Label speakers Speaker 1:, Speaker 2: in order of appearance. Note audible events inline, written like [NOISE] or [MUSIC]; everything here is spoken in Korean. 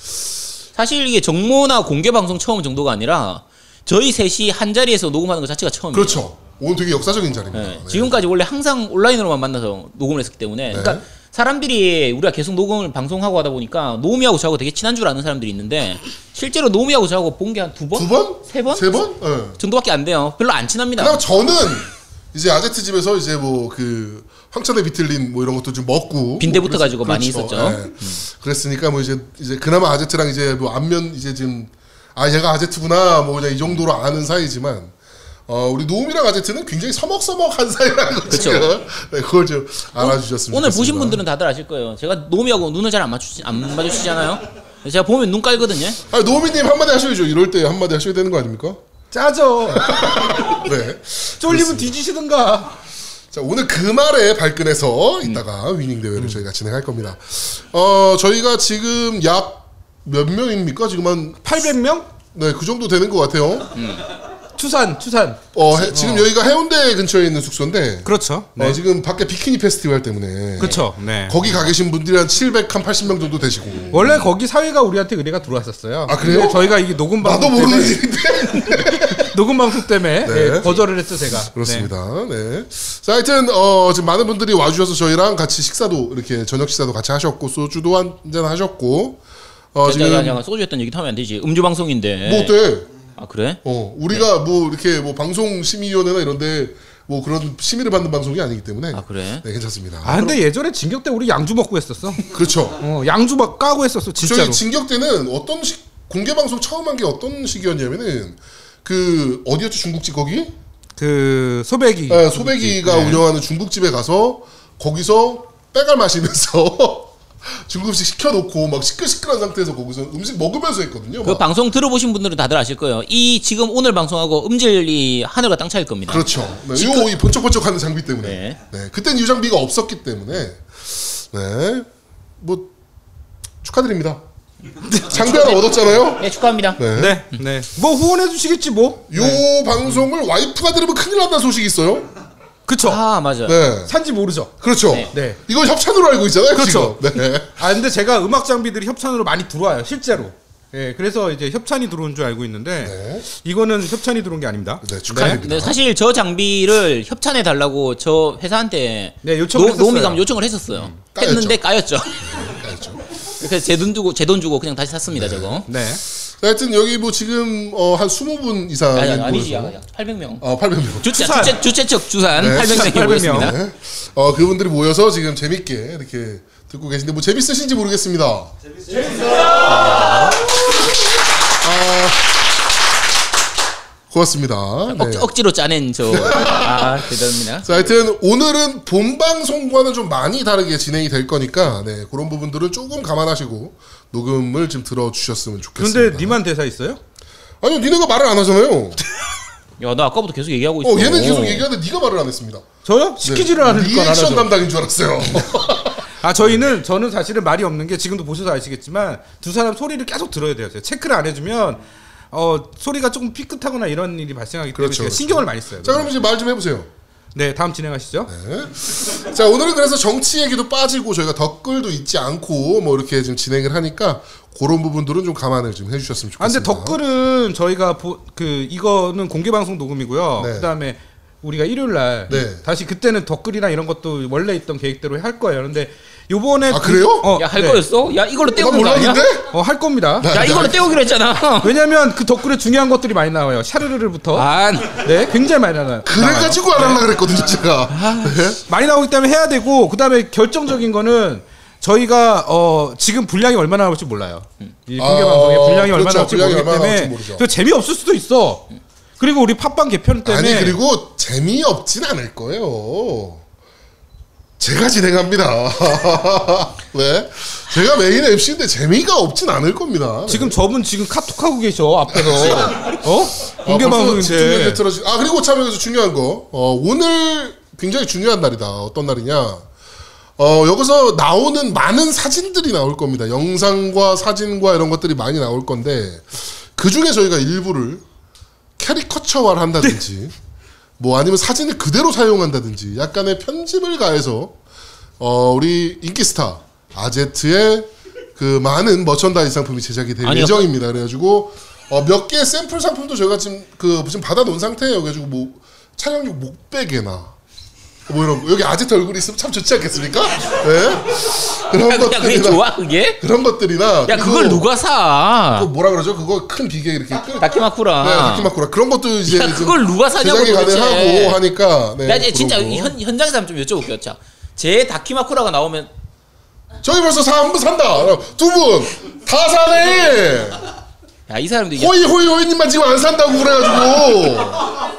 Speaker 1: 사실 이게 정모나 공개 방송 처음 정도가 아니라 저희 셋이 한 자리에서 녹음하는 것 자체가 처음이에요.
Speaker 2: 그렇죠. 오늘 되게 역사적인 자리입니다.
Speaker 1: 네,
Speaker 2: 네.
Speaker 1: 지금까지 원래 항상 온라인으로만 만나서 녹음을 했었기 때문에 그러니까 사람들이 우리가 계속 녹음을 방송하고 하다 보니까 노미하고 저하고 되게 친한 줄 아는 사람들이 있는데 실제로 노미하고 저하고 본 게 한 두 번?
Speaker 2: 네. 두 번?
Speaker 1: 세 번?
Speaker 2: 세 번? 네.
Speaker 1: 정도밖에 안 돼요. 별로 안 친합니다.
Speaker 2: 그다음 저는 이제 아제트 집에서 이제 뭐 그 황천의 비틀린 뭐 이런 것도 좀 먹고
Speaker 1: 빈대부터
Speaker 2: 뭐 그랬-
Speaker 1: 가지고 많이 있었죠. 음.
Speaker 2: 그랬으니까 뭐 이제 이제 그나마 아제트랑 이제 뭐 안면 이제 지금 아 얘가 아제트구나 뭐 그냥 이 정도로 아는 사이지만 어 우리 노움이랑 아제트는 굉장히 서먹서먹한 [LAUGHS] 사이라는 걸
Speaker 1: 그쵸.
Speaker 2: 지금 네, 그걸 좀 알아주셨으면
Speaker 1: 오늘
Speaker 2: 좋겠습니다.
Speaker 1: 보신 분들은 다들 아실 거예요. 제가 노미하고 눈을 잘 안 맞추지 안 맞추시잖아요. 그래서 제가 보면 눈 깔거든요.
Speaker 2: 아 노미님 한마디 하셔야죠. 이럴 때 한마디 하셔야 되는 거 아닙니까? [LAUGHS]
Speaker 3: 짜죠.
Speaker 2: 네.
Speaker 3: 쫄리면 뒤지시든가.
Speaker 2: 자, 오늘 그 말에 발끈해서
Speaker 3: 음.
Speaker 2: 이따가 위닝 대회를 저희가 진행할 겁니다. 어, 저희가 지금 약 몇 명입니까? 지금 한,
Speaker 3: 800명?
Speaker 2: 네, 그 정도 되는 것 같아요.
Speaker 3: 음. 추산, 추산.
Speaker 2: 어, 해- 지금 여기가 해운대 근처에 있는 숙소인데,
Speaker 3: 그렇죠.
Speaker 2: 어, 지금 밖에 비키니 페스티벌 때문에,
Speaker 3: 그렇죠. 네.
Speaker 2: 거기 가 계신 분들이 한 700, 한 80명 정도 되시고,
Speaker 3: 원래 거기 사회가 우리한테 의뢰가 들어왔었어요.
Speaker 2: 아, 그래요?
Speaker 3: 근데 저희가 이게 녹음
Speaker 2: 나도
Speaker 3: 방송
Speaker 2: 모르는
Speaker 3: 때문에 [LAUGHS]
Speaker 2: 일인데.
Speaker 3: 네. 녹음 방송 때문에
Speaker 2: 네.
Speaker 3: 예, 거절을 했어 제가.
Speaker 2: 그렇습니다. 네. 자, 하여튼, 어, 지금 많은 분들이 와주셔서 저희랑 같이 식사도, 이렇게 저녁 식사도 같이 하셨고, 소주도 한잔 하셨고,
Speaker 3: 네,
Speaker 2: 어,
Speaker 1: 야, 야,
Speaker 2: 지금,
Speaker 1: 야, 소주 했던 얘기 하면 안 되지. 음주 방송인데.
Speaker 2: 뭐 어때?
Speaker 1: 아 그래?
Speaker 2: 어, 우리가 뭐 이렇게 뭐 방송 심의위원회나 이런데 뭐 그런 심의를 받는 방송이 아니기 때문에
Speaker 1: 아 그래?
Speaker 2: 네 괜찮습니다.
Speaker 3: 아 근데 예전에 진격 때 우리 양주 먹고 했었어.
Speaker 2: 그렇죠.
Speaker 3: 어, 양주 막 까고 했었어 진짜로.
Speaker 2: 저희 진격 때는 어떤 식 공개 방송 처음 한 게 어떤 시기였냐면은 그 어디였죠 중국집 거기
Speaker 3: 그 소배기.
Speaker 2: 네, 소배기가 운영하는 중국집에 가서 거기서 빼갈 마시면서 [LAUGHS] 중국식 시켜놓고 막 시끌시끌한 상태에서 거기서 음식 먹으면서 했거든요.
Speaker 1: 그
Speaker 2: 막.
Speaker 1: 방송 들어보신 분들은 다들 아실 거예요. 이 지금 오늘 방송하고 음질이 하늘과 땅 차일 겁니다.
Speaker 2: 그렇죠. 네, 요이 번쩍번쩍하는 장비 때문에. 네.
Speaker 1: 네.
Speaker 2: 그땐 유장비가 없었기 때문에 네. 뭐
Speaker 1: [LAUGHS]
Speaker 2: 축하드립니다. 장비 하나 얻었잖아요.
Speaker 1: 네 축하합니다.
Speaker 2: 네.
Speaker 3: 네, 네. 뭐 후원해 주시겠지 뭐.
Speaker 2: 요
Speaker 1: 네.
Speaker 2: 방송을 와이프가 들으면 큰일 난다는 소식이 있어요.
Speaker 3: 그쵸.
Speaker 1: 아 맞아.
Speaker 2: 네.
Speaker 3: 산지 모르죠.
Speaker 2: 그렇죠.
Speaker 1: 네.
Speaker 3: 네.
Speaker 2: 이거 협찬으로 알고 있잖아요.
Speaker 3: 그렇죠.
Speaker 2: 지금. 네.
Speaker 3: 아 근데 제가 음악 장비들이 협찬으로 많이 들어와요 실제로. 예, 그래서 이제 협찬이 들어온 줄 알고 있는데
Speaker 2: 네.
Speaker 3: 이거는 협찬이 들어온 게 아닙니다.
Speaker 2: 네, 축하드립니다.
Speaker 1: 네, 사실 저 장비를 협찬해 달라고 저 회사한테
Speaker 3: 네, 요청을 했었어요.
Speaker 1: 노미 가면 요청을 했었어요.
Speaker 2: 음, 까였죠.
Speaker 1: 했는데 까였죠.
Speaker 2: 알죠.
Speaker 1: [LAUGHS] 그래서 제 돈 주고 제 돈 주고 그냥 다시 샀습니다 저거.
Speaker 3: 네.
Speaker 2: 하여튼 여기 뭐 지금 어, 한 20분 이상
Speaker 1: 아니, 아니, 아니지
Speaker 2: 네.
Speaker 1: 야, 야, 800명.
Speaker 2: 어, 800명.
Speaker 1: 주체
Speaker 3: 추산.
Speaker 1: 주체 주체측 주산
Speaker 2: 네,
Speaker 1: 800명이
Speaker 3: 추산
Speaker 1: 모였습니다.
Speaker 3: 800
Speaker 2: 네. 어, 그분들이 모여서 지금 재밌게 이렇게 듣고 계신데 뭐 재밌으신지 모르겠습니다. 재밌어요. 아. 고맙습니다.
Speaker 1: 억,
Speaker 2: 네.
Speaker 1: 억지로 짜낸 저아 대단합니다.
Speaker 2: 자, 하여튼 오늘은 본 방송과는 좀 많이 다르게 진행이 될 거니까 네, 그런 부분들은 조금 감안하시고 녹음을 좀 들어주셨으면 좋겠습니다.
Speaker 3: 근데 니만 대사 있어요?
Speaker 2: 아니요, 니네가 말을 안 하잖아요.
Speaker 1: 야나 아까부터 계속 얘기하고 있어.
Speaker 2: 어, 얘는 계속 얘기하는데 니가 말을 안 했습니다.
Speaker 3: 저요?
Speaker 2: 네.
Speaker 3: 시키지를 않을 거라.
Speaker 2: 리액션 담당인 줄 알았어요. [LAUGHS]
Speaker 3: 아 저희는 저는 사실은 말이 없는 게 지금도 보셔서 아시겠지만 두 사람 소리를 계속 들어야 돼요. 제가 체크를 안 해주면 어 소리가 조금 삐끗하거나 이런 일이 발생하기 때문에
Speaker 2: 그렇죠,
Speaker 3: 제가
Speaker 2: 그렇죠.
Speaker 3: 신경을 많이 써요.
Speaker 2: 자, 그럼 이제 말 좀 해보세요.
Speaker 3: 네 다음 진행하시죠.
Speaker 2: 자 오늘은 그래서 정치 얘기도 빠지고 저희가 댓글도 잊지 않고 뭐 이렇게 지금 진행을 하니까 그런 부분들은 좀 감안을 좀 해주셨으면
Speaker 3: 아 근데
Speaker 2: 좋겠습니다.
Speaker 3: 댓글은 저희가 보, 그 이거는 공개 방송 녹음이고요.
Speaker 2: 네.
Speaker 3: 그다음에 우리가 일요일 날
Speaker 2: 네.
Speaker 3: 다시 그때는 댓글이나 이런 것도 원래 있던 계획대로 할 거예요. 근데 요번에
Speaker 2: 아, 그래요?
Speaker 1: 야 할
Speaker 3: 네.
Speaker 1: 거였어? 야 이걸로
Speaker 2: 난
Speaker 1: 때우는 거 아니야?
Speaker 2: 몰랐는데 아, 어?
Speaker 3: 어, 할 겁니다.
Speaker 2: 네.
Speaker 1: 야 이걸로 때우기로 했잖아.
Speaker 3: 왜냐면 그 댓글에 중요한 것들이 많이 나와요. 샤르르르부터
Speaker 1: 아
Speaker 3: 네 굉장히 많이 나와요. 아,
Speaker 2: 그래가지고 안 하려 그랬거든요 제가. 네.
Speaker 3: 많이 나오기 때문에 해야 되고 그다음에 결정적인 거는 저희가 어 지금 분량이 얼마나 나올지 몰라요. 이 공개
Speaker 2: 아,
Speaker 3: 방송에 분량이
Speaker 2: 그렇죠.
Speaker 3: 얼마나 나올지
Speaker 2: 분량이
Speaker 3: 모르기
Speaker 2: 얼마나 나올지
Speaker 3: 때문에
Speaker 2: 모르죠.
Speaker 3: 그 재미없을 수도 있어. 그리고 우리 팟빵 개편 때문에
Speaker 2: 아니 그리고 재미없진 않을 거예요. 제가 진행합니다. [LAUGHS] 왜? 제가 메인 MC인데 재미가 없진 않을 겁니다. 네.
Speaker 3: 지금 저분 지금 카톡하고 계셔 앞에서 어 공개
Speaker 2: 아, 벌써 집중력이
Speaker 3: 방송인데
Speaker 2: 흐트러지- 아 그리고 참 여기서 중요한 거 어, 오늘 굉장히 중요한 날이다. 어떤 날이냐? 어 여기서 나오는 많은 사진들이 나올 겁니다. 영상과 사진과 이런 것들이 많이 나올 건데 그 중에 저희가 일부를 캐리커처화를
Speaker 1: 네.
Speaker 2: 한다든지 뭐 아니면 사진을 그대로 사용한다든지 약간의 편집을 가해서 어 우리 인기 스타 아제트의 그 많은 머천다이 상품이 제작이 될
Speaker 1: 아니요.
Speaker 2: 예정입니다. 그래가지고 어, 몇 개의 샘플 상품도 저희가 지금 그 지금 받아놓은 상태예요. 그래가지고 뭐 촬영용 목베개나 뭐 이런 거 여기 아제트 얼굴이 있으면 참 좋지 않겠습니까? 네. 그런
Speaker 1: 야, 야 그게
Speaker 2: 것들이나
Speaker 1: 좋아 그게?
Speaker 2: 그런 것들이나
Speaker 1: 야 그걸
Speaker 2: 그리고
Speaker 1: 누가
Speaker 2: 그
Speaker 1: 사?
Speaker 2: 뭐라 그러죠? 그거 큰 비계 이렇게 끌-
Speaker 1: 다키마쿠라.
Speaker 2: 네, 다키마쿠라 그런 것도
Speaker 1: [LAUGHS]
Speaker 2: 이제
Speaker 1: 야, 아. 그걸 누가 사냐고
Speaker 2: 제작이
Speaker 1: 도대체.
Speaker 2: 가능하고 하니까 네,
Speaker 1: 나 이제 진짜
Speaker 2: 그런 거.
Speaker 1: 이 현, 현장에서 한번 좀 여쭤볼게요. 자, 제 다키마쿠라가 나오면
Speaker 2: 저희 벌써 3분 산다. 두 분 다 사네.
Speaker 1: 야, 이 사람들 이게
Speaker 2: 호이 호이 호이님만 지금 안 산다고 그래가지고.